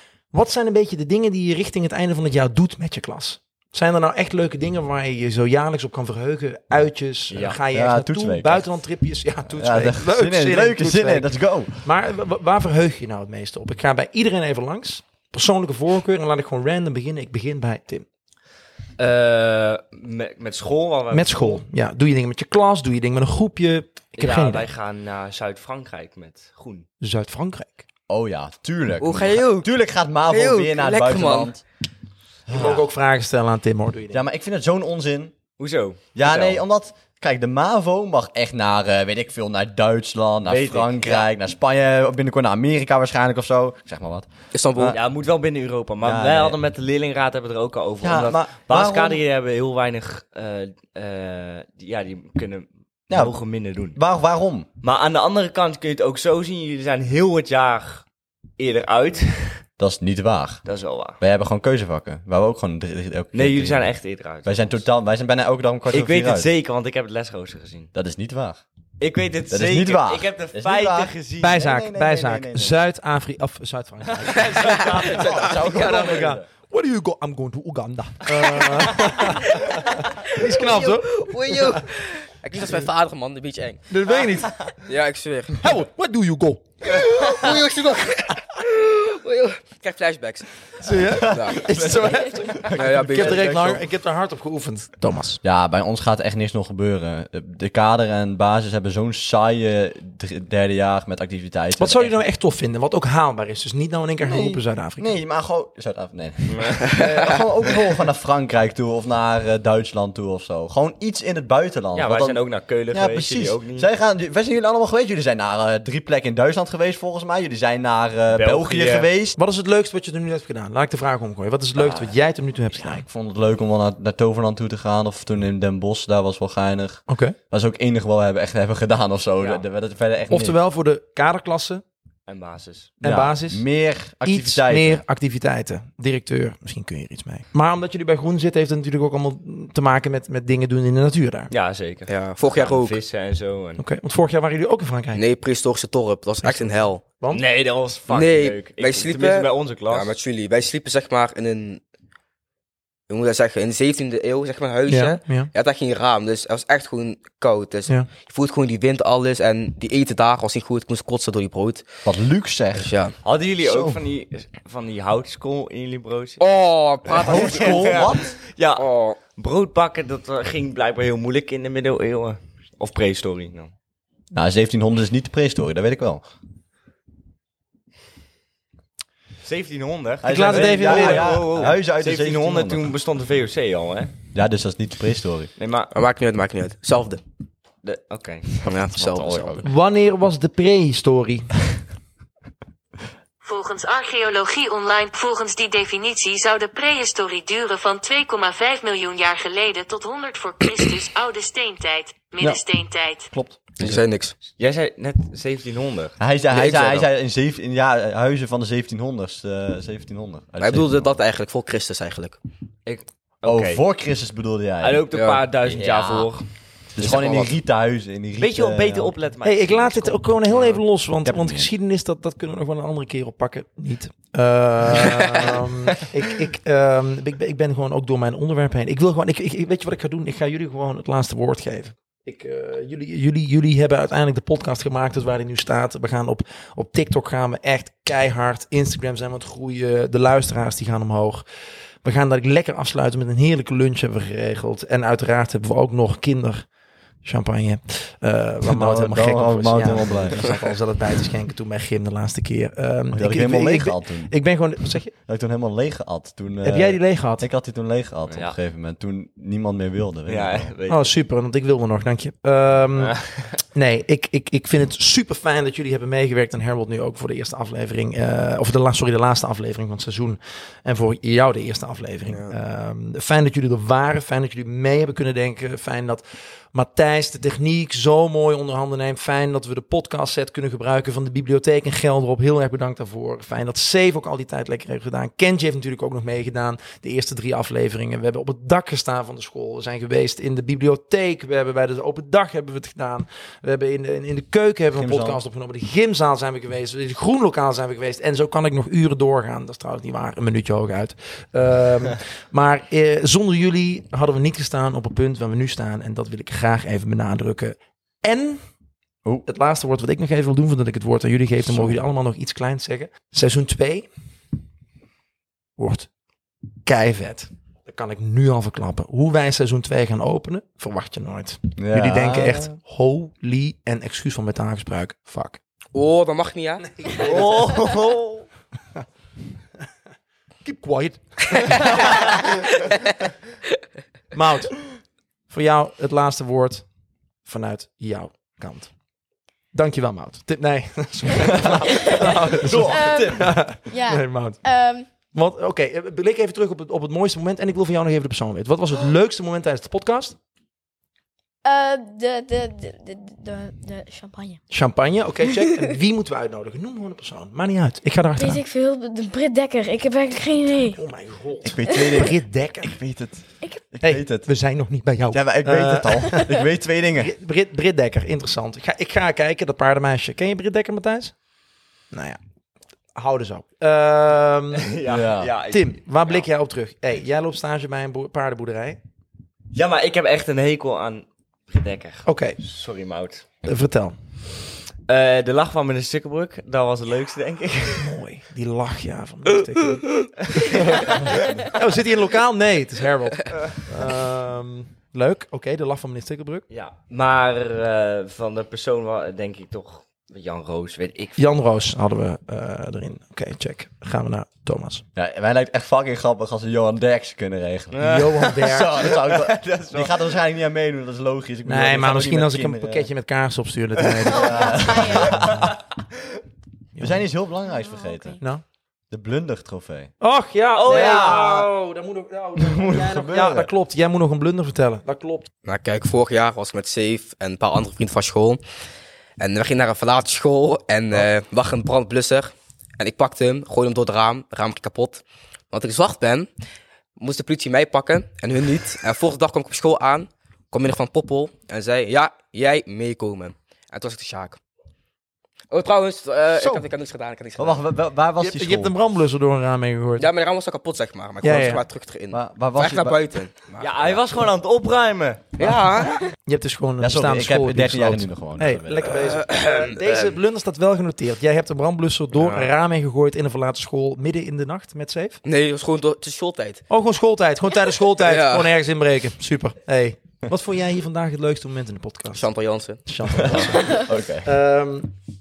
wat zijn een beetje de dingen die je richting het einde van het jaar doet met je klas? Zijn er nou echt leuke dingen waar je je zo jaarlijks op kan verheugen? Uitjes? eh, Ja. Ga je Ja, echt naartoe? toetsweek. Buitenlandtripjes? Ja, Ja, toetsweek. daar- leuk, zin in, zin in, leuke zin in, toetsweek. let's go. Maar wa- wa- waar verheug je je nou het meeste op? Ik ga bij iedereen even langs. Persoonlijke voorkeur. En laat ik gewoon random beginnen. Ik begin bij Tim. met, Eh, met school? waar we- Met school. Ja, doe je dingen met je klas, doe je dingen met een groepje. Ik heb ja, geen wij idee. gaan naar Zuid-Frankrijk met groen. Zuid-Frankrijk. Oh ja, tuurlijk. Hoe ga je ook? Tuurlijk gaat Mavo Heel, weer naar het lekker, buitenland. Ik mag ook vragen stellen aan Tim hoor. Doe je Ja, maar ik vind het zo'n onzin. Hoezo? Ja, Vertel. nee, omdat... Kijk, de MAVO mag echt naar, eh, weet ik veel, naar Duitsland, naar Weet ik, Frankrijk, naar Spanje, binnenkort naar Amerika waarschijnlijk of zo. Ik zeg maar wat. Istanbul. Ja, het moet wel binnen Europa. Maar Ja, wij nee. hadden met de leerlingraad hebben we er ook al over. Ja, omdat maar basiskader waarom, hier hebben heel weinig... eh, eh, die- ja, die kunnen... Ja. mogen minder doen. waar, waarom? Maar aan de andere kant kun je het ook zo zien. Jullie zijn heel het jaar eerder uit. Dat is niet waar. Dat is wel waar. Wij hebben gewoon keuzevakken. Waar we ook gewoon... drie- drie- elke keer Nee, jullie drie- zijn echt eerder uit. Wij zijn totaal... Wij zijn bijna elke dag om kwart Ik over vier weet het uit. zeker, want ik heb het lesrooster gezien. Dat is niet waar. Ik weet het Dat is zeker. niet waar. Ik heb de Dat is niet feiten waar. gezien. Bijzaak, nee, nee, bijzaak. nee, nee, nee. Zuid-Afri- of Zuid-Frankrijk. Dat zou ik gewoon Afrika. willen. What do you go? I'm going to Uganda. Eh. Die is knap, hoor. Oei, joh. Ik dat is mijn vader, man. Dat is een beetje eng. Dat weet je niet. Ja, ik zweer. Howard, what do you go? Oei, joh, ik zit nog. Oei, joh. Ik krijg flashbacks. Zie je? Ja. Nou Is het zo heftig? Ik heb, er echt lang, lang. ik heb er hard op geoefend. Thomas. Ja, bij ons gaat echt niks nog gebeuren. De, de kader en basis hebben zo'n saaie dr- derde jaar met activiteiten. Wat zou je nou echt tof vinden? Wat ook haalbaar is. Dus niet nou in één keer gaan Nee. roepen Zuid-Afrika. Nee, maar gewoon... Zuid-Afrika, nee. Eh, maar gewoon ook gewoon gewoon naar Frankrijk toe of naar eh, Duitsland toe of zo. Gewoon iets in het buitenland. Ja, wij want dan- zijn ook naar Keulen Ja, geweest. precies. Jullie ook niet. Zij gaan, wij zijn jullie allemaal geweest. Jullie zijn naar eh, drie plekken in Duitsland geweest, volgens mij. Jullie zijn naar eh, België. België. geweest. Wat is het leukste wat je er nu net hebt gedaan? Laat ik de vraag omgooien. Wat is het leukste wat jij tot nu toe hebt gedaan? Ik vond het leuk om wel naar, naar Toverland toe te gaan. Of toen in Den Bosch, daar was wel geinig. Oké. Dat is ook het enige wat we hebben, echt hebben gedaan of zo. Ja. Dat, dat, dat verder echt niks. Oftewel voor de kaderklasse En basis. en Ja, basis. Meer Iets activiteiten. meer activiteiten. Directeur, misschien kun je er iets mee. Maar omdat jullie bij Groen zitten, heeft het natuurlijk ook allemaal te maken met, met dingen doen in de natuur daar. Oké, Ja, zeker. Ja, vorig jaar ook. Vissen en zo. En... want vorig jaar waren jullie ook in Frankrijk. Nee, prehistorische dorp. Dat was echt een hel. Want? Nee, dat was fucking Nee, leuk. wij Ik- sliepen- tenminste bij onze klas. Ja, met jullie. Wij sliepen zeg maar in een... Hoe moet ik dat zeggen? In de 17e eeuw, zeg maar, huisje. ja, ja. Ja, daar geen raam, dus het was echt gewoon koud. Dus Ja. je voelt gewoon die wind alles en die eten daar was niet goed. Ik moest kotsen door die brood. Wat Luc Dus zegt. ja. Hadden jullie Zo. ook van die, van die houtskool in jullie broodje? Oh, praat dan niet. Hoofdschool, wat? Ja, Oh, brood bakken, dat eh, ging blijkbaar heel moeilijk in de middeleeuwen. Of prehistorie. dan. Nou, 1700 is niet de prehistorie, dat weet ik wel. 1700? Hij Ik laat het zei- even ja, in het ja, oh, midden. ja. Huizen uit de 1700, toen bestond de VOC al, hè? Ja, dus dat is niet de prehistorie. Nee, maar... maar maakt niet uit, maakt niet uit. Hetzelfde. de- Oké. Ja, hetzelfde. hetzelfde. Wanneer was de prehistorie? Volgens Archeologie Online, volgens die definitie zou de prehistorie duren van 2,5 miljoen jaar geleden tot 100 voor Christus, oude steentijd, middensteentijd. Klopt. Ik zei niks. Jij zei net 1700. Hij zei, Nee, hij ik zei, zei hij dat. zei in, zeven, in ja, huizen van de 1700s. eh 1700. Hij bedoelde dat eigenlijk, voor Christus eigenlijk. Ik... Oké. Oh, voor Christus bedoelde jij. Hij loopt een Ja. paar duizend Ja. jaar voor. dus gewoon in die gewoon wat. rieten huizen. In die Weet je wel, rieten- beter opletten. maar eh, Hey, ik laat dit ook gewoon heel even los, want, Ik heb want het geschiedenis, dat, dat kunnen we nog wel een andere keer oppakken. Niet. Ehm, ik, ik, ehm, ik, ben- ik ben gewoon ook door mijn onderwerp heen. Ik wil gewoon, ik, ik, ik- weet je wat ik ga doen? Ik ga jullie gewoon het laatste woord geven. Ik, eh, jullie, jullie, jullie hebben uiteindelijk de podcast gemaakt, dus waar die nu staat. We gaan op, op TikTok gaan we echt keihard. Instagram zijn we aan het groeien. De luisteraars die gaan omhoog. We gaan dat lekker afsluiten met een heerlijke lunch hebben we geregeld. En uiteraard hebben we ook nog kinder champagne. eh waar Mout dan helemaal gek op was was. Mout Ja, helemaal blij. Ik zat al zelf bij te schenken toen bij Gym de laatste keer. Ehm, Die had ik helemaal leeg ben- gehad toen. Ik ben gewoon, wat zeg je? Dat had ik toen helemaal leeg gehad. Toen, eh, Heb jij die leeg gehad? Ik had die toen leeg gehad op Ja. een gegeven moment. Toen niemand meer wilde. weet ik wel. Ja, weet je. Oh, super, want ik wil me nog, dank je. Ehm, Ja. Nee, ik, ik, ik vind het super fijn dat jullie hebben meegewerkt. En Harold nu ook voor de eerste aflevering. eh, of de, la- sorry, de laatste aflevering van het seizoen. En voor jou de eerste aflevering. Ehm, fijn dat jullie er waren. Fijn dat jullie mee hebben kunnen denken. Fijn dat Matthijs de techniek zo mooi onder handen neemt. Fijn dat we de podcast set kunnen gebruiken van de bibliotheek in Gelderop. Heel erg bedankt daarvoor. Fijn dat Save ook al die tijd lekker heeft gedaan. Kenji heeft natuurlijk ook nog meegedaan. De eerste drie afleveringen. We hebben op het dak gestaan van de school. We zijn geweest in de bibliotheek. We hebben bij de open dag hebben we het gedaan. We hebben in de, in, in de keuken hebben we een Gymzaal. podcast opgenomen. De gymzaal zijn we geweest. In het groenlokaal zijn we geweest. En zo kan ik nog uren doorgaan. Dat is trouwens niet waar. Een minuutje hooguit. Ehm, maar eh, zonder jullie hadden we niet gestaan op het punt waar we nu staan. En dat wil ik graag even benadrukken. En Oeh. het laatste woord wat ik nog even wil doen, voordat ik het woord aan jullie geef, dan mogen jullie allemaal nog iets kleins zeggen. Seizoen 2 wordt keivet. Dat kan ik nu al verklappen. Hoe wij seizoen 2 gaan openen, verwacht je nooit. Ja. Jullie denken echt, holy, en excuus van mijn taalgebruik, fuck. Oh, dat mag niet, hè? Oh. Keep quiet. Mout, voor jou het laatste woord vanuit jouw kant. Dankjewel, Mout. Tip, nee. Ja. nee, Mout. Ehm, Want, oké, eh, blik even terug op het, op het mooiste moment. En ik wil van jou nog even de persoon weten. Wat was het leukste moment tijdens de podcast? eh, de, de, de, de, de, de champagne. Champagne, oké, check. En wie moeten we uitnodigen? Noem gewoon een persoon. Maakt niet uit. Ik ga Weet erachteraan. ik veel, de- de Brit Dekker. Ik heb eigenlijk geen idee. Oh mijn god. Ik weet twee dingen. Brit Dekker. Ik weet het. Ik heb- Ik Hey, weet het. We zijn nog niet bij jou. Ja, maar ik weet Eh, het al. Ik weet twee dingen. Brit, Brit, Brit Dekker, interessant. Ik ga, ik ga kijken, dat paardenmeisje. Ken je Brit Dekker, Matthijs? Nou ja, hou dus op. Ehm, Ja, Ja. ja. ik- Tim, waar blik jij op terug? Hey, jij loopt stage bij een boer- paardenboerderij. Ja, maar ik heb echt een hekel aan Dekker. Oh. Oké, Sorry, Mout. eh, vertel. Eh, de lach van meneer Stukkenbroek, dat was het leukste, denk ik. Mooi, die lach ja van de Oh, zit hij in lokaal? Nee, het is Herbert. Ehm, leuk, oké, de lach van meneer Stikkelbrug. Ja, maar eh, van de persoon wa- denk ik toch Jan Roos, weet ik. Jan Roos hadden we eh, erin. Oké, check. Gaan we naar Thomas. Ja, wij lijkt echt fucking grappig als we Johan Derks kunnen regelen. Johan Derk. Eh, Zo, dat zou ik wel- Die gaat er waarschijnlijk niet aan meedoen, dat is logisch. Ik bedoel, die Nee, gaat maar ook misschien niet met eh. als ik een kinderen. pakketje met kaars opstuur. Dat hij weet. We zijn iets heel belangrijks vergeten. oké. nou. De blundertrofee. Och ja, Oh, nee. ja. Oh, dat moet nog, oh, dat moet jij nog- gebeuren. Ja, dat klopt. Jij moet nog een blunder vertellen. Dat klopt. Nou, kijk, vorig jaar was ik met Safe en een paar andere vrienden van school. En we gingen naar een verlaten school en eh wacht een brandblusser. En ik pakte hem, gooide hem door het raam, het raam ging kapot. Want ik zwart ben, moest de politie mij pakken en hun niet. En volgende dag kwam ik op school aan, kwam meneer van Poppel en zei, ja, jij meekomen. En toen was ik de Sjaak. Oh, trouwens, eh, ik, Zo. had, ik had niks gedaan, ik had niks Maar gedaan. wacht, wa- wa- waar was Je, die je school? hebt een brandblusser door een raam heen gegooid. Ja, mijn raam was al kapot, zeg maar. Maar ik Ja, kwam ja. zeg maar terug erin. Maar, Maar waar was echt je? naar Wa- buiten. Maar- Ja, hij was gewoon aan het opruimen. Ja. Je hebt dus gewoon een Ja, sorry, bestaande ik heb school. 13 jaar nu nu nog gewoon. Hey, lekker bezig. Eh, Deze blunder staat wel genoteerd. Jij hebt een brandblusser door Ja. een raam heen gegooid in een verlaten school midden in de nacht met safe. Nee, het was gewoon door, het is schooltijd. Oh, gewoon schooltijd. Gewoon tijdens schooltijd. Ja. Gewoon ergens inbreken. Super. Hey. Wat vond jij hier vandaag het leukste moment in de podcast? Chantal Jansen. Chantal. Oké. Ehm,